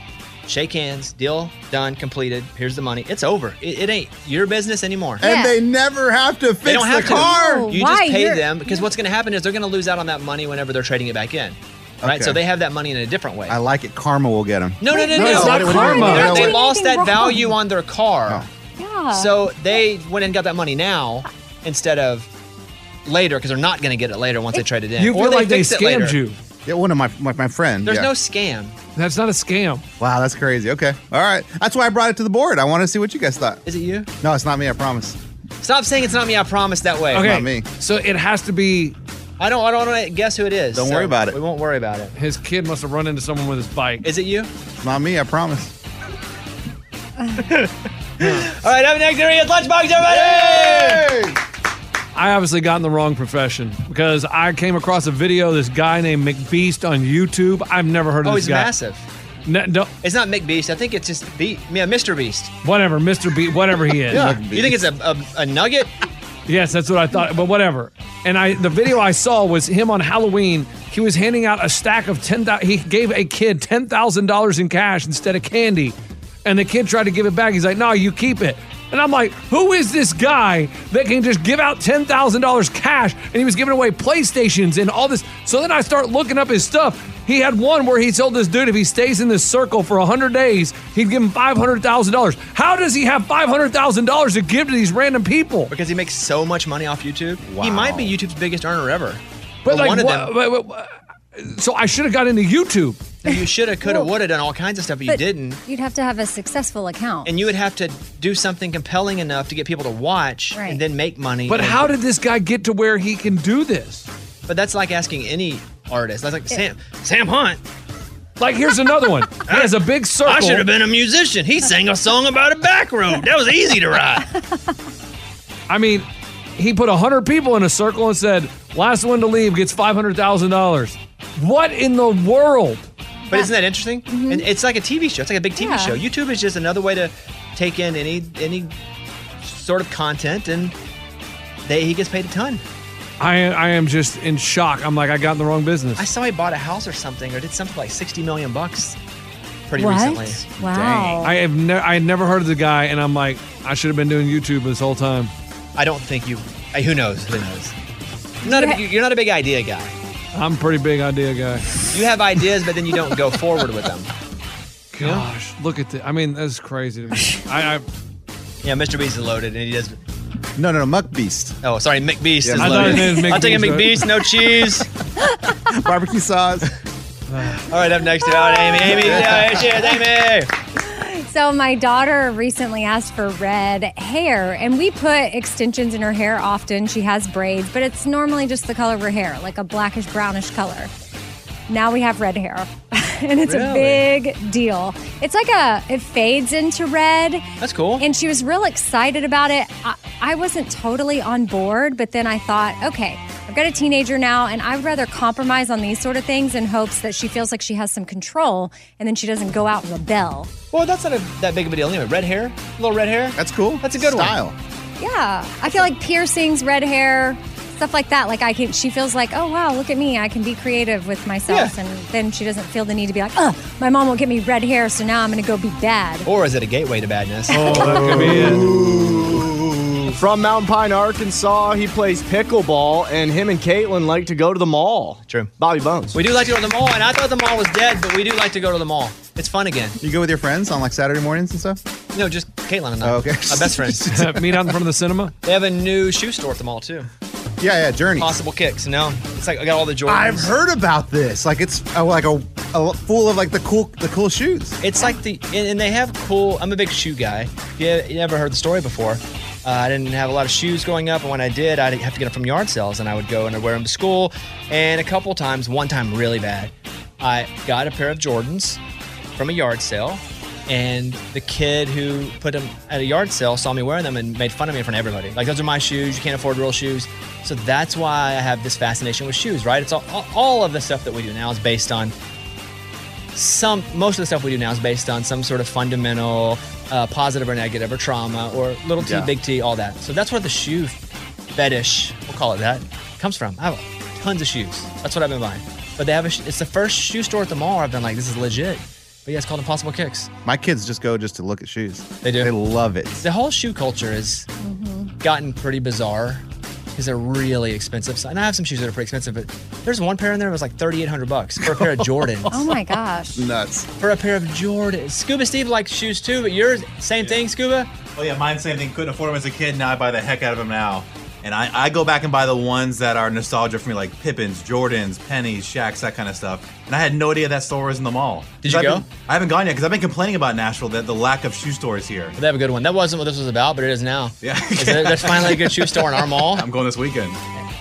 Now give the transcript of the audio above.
shake hands, deal done, completed. Here's the money. It's over. It, it ain't your business anymore. Yeah. And they never have to fix They don't the have to. car. No. You Oh, Why? just pay You're- them because what's going to happen is they're going to lose out on that money whenever they're trading it back in, right? Okay. So they have that money in a different way. I like it. Karma will get him. no, no, no, No, no. it's not They're- karma. they're- They They don't lost do that anything wrong. value on their car, Yeah. so they went and got that money now instead of later because they're not going to get it later once they trade it in. you or feel they like they fix it scammed later. you. Yeah, one of my my, my friend. There's yeah. no scam. That's not a scam. Wow, that's crazy. Okay, all right. That's why I brought it to the board. I want to see what you guys thought. Is it you? No, it's not me. I promise. Stop saying it's not me. I promise that way. Okay, not me. so it has to be. I don't. I don't want to guess who it is. Don't so worry about it. We won't worry about it. His kid must have run into someone with his bike. Is it you? It's not me. I promise. All right. Up next, here he is. Lunchbox, everybody. I obviously got in the wrong profession because I came across a video of this guy named McBeast on YouTube. I've never heard of Oh, this he's guy. massive. n- no, It's not Mick Beast. I think it's just Beast. Yeah, Mr. Beast. whatever, Mr. B, whatever he is. Yeah. You think it's a, a, a nugget? Yes, that's what I thought, but whatever. And I, the video I saw was him on Halloween. He was handing out a stack of ten thousand. He gave a kid ten thousand dollars in cash instead of candy, and the kid tried to give it back. He's like, "No, you keep it." And I'm like, "Who is this guy that can just give out ten thousand dollars cash?" And he was giving away PlayStations and all this. So then I start looking up his stuff. He had one where he told this dude if he stays in this circle for 100 days, he'd give him $500,000. How does he have $500,000 to give to these random people? Because he makes so much money off YouTube. He might be YouTube's biggest earner ever. But like, one of wha- them. wha- wha- so I should have got into YouTube. You should have, could have, would have done all kinds of stuff, but you But didn't. You'd have to have a successful account. And you would have to do something compelling enough to get people to watch Right. and then make money. But And- how did this guy get to where he can do this? But that's like asking any artist. That's like Sam Sam Hunt. Like, here's another one. He has a big circle. I should have been a musician. He sang a song about a back road. That was easy to ride. I mean, he put 100 people in a circle and said, last one to leave gets $500,000. What in the world? But isn't that interesting? And it's like a TV show. It's like a big TV Yeah. show. YouTube is just another way to take in any any sort of content, and they he gets paid a ton. I, I am just in shock. I'm like, I got in the wrong business. I saw he bought a house or something, or did something like sixty million bucks pretty recently. what? Wow. I have ne- I had never heard of the guy, and I'm like, I should have been doing YouTube this whole time. I don't think you. I, who knows? Who knows? You're not, a, you're not a big idea guy. I'm a pretty big idea guy. You have ideas, but then you don't go forward with them. Gosh, look at that. I mean, that's crazy to me. I, I Yeah, Mr. Beast is loaded, and he does. No, no, no, Muck Beast. Oh, sorry, McBeast is I thought loaded. his name was I'll take a McBeast, McBeast, no cheese. Barbecue sauce. All right, up next, out Amy. Amy, yeah, cheers, Amy. So my daughter recently asked for red hair, and we put extensions in her hair often. She has braids, but it's normally just the color of her hair, like a blackish brownish color. Now we have red hair, and it's a Really? big deal. It's like a it fades into red. That's cool. And she was real excited about it. I, I wasn't totally on board, but then I thought, okay, I've got a teenager now, and I'd rather compromise on these sort of things in hopes that she feels like she has some control, and then she doesn't go out and rebel. Well, that's not a, that big of a deal anyway. Red hair, little red hair. That's cool. That's a good Style. one. Yeah, I feel like piercings, red hair, stuff like that. Like I can, she feels like, oh wow, look at me, I can be creative with myself, Yeah. and then she doesn't feel the need to be like, oh, my mom won't get me red hair, so now I'm gonna go be bad. Or is it a gateway to badness? Oh, From Mountain Pine, Arkansas, he plays pickleball, and him and Caitlin like to go to the mall. True. Bobby Bones. We do like to go to the mall, and I thought the mall was dead, but we do like to go to the mall. It's fun again. You go with your friends on like Saturday mornings and stuff? No, just Caitlin and I. Oh, okay. My best friends. meet out in front of the cinema. They have a new shoe store at the mall, too. Yeah, yeah, Journey. Possible kicks, you know? It's like I got all the Jordans. I've heard about this. Like it's uh, like a, a full of like the cool the cool shoes. It's like the, and, and they have cool, I'm a big shoe guy. You, you never heard the story before. Uh, I didn't have a lot of shoes growing up, and when I did, I'd have to get them from yard sales, and I would go and I'd wear them to school. And a couple times, one time really bad, I got a pair of Jordans from a yard sale, and the kid who put them at a yard sale saw me wearing them and made fun of me in front of everybody. Like, those are my shoes, you can't afford real shoes. So that's why I have this fascination with shoes, right? It's all, all- all of the stuff that we do now is based on some most of the stuff we do now is based on some sort of fundamental uh, positive or negative or trauma or little t Yeah. big t all that so that's where the shoe fetish we'll call it that comes from i have tons of shoes that's what i've been buying but they have a, sh- it's the first shoe store at the mall i've been like this is legit but yeah it's called impossible kicks My kids just go just to look at shoes. They do. They love it. the whole shoe culture has gotten pretty bizarre because they're really expensive So- and i have some shoes that are pretty expensive but there's one pair in there that was like 3800 bucks for a pair of jordans Oh my gosh. Nuts. for a pair of Jordans. Scuba Steve likes shoes too, but yours, same thing, Scuba? Oh yeah, mine same thing. Couldn't afford them as a kid. Now I buy the heck out of them now. And I, I go back and buy the ones that are nostalgia for me, like Pippins, Jordans, Pennies, Shacks, that kind of stuff. And I had no idea that store was in the mall. Did 'Cause you I've go? been- I haven't gone yet because I've been complaining about Nashville that the lack of shoe stores here. They have a good one. That wasn't what this was about, but it is now. Yeah. Is there- There's finally a good shoe store in our mall. I'm going this weekend.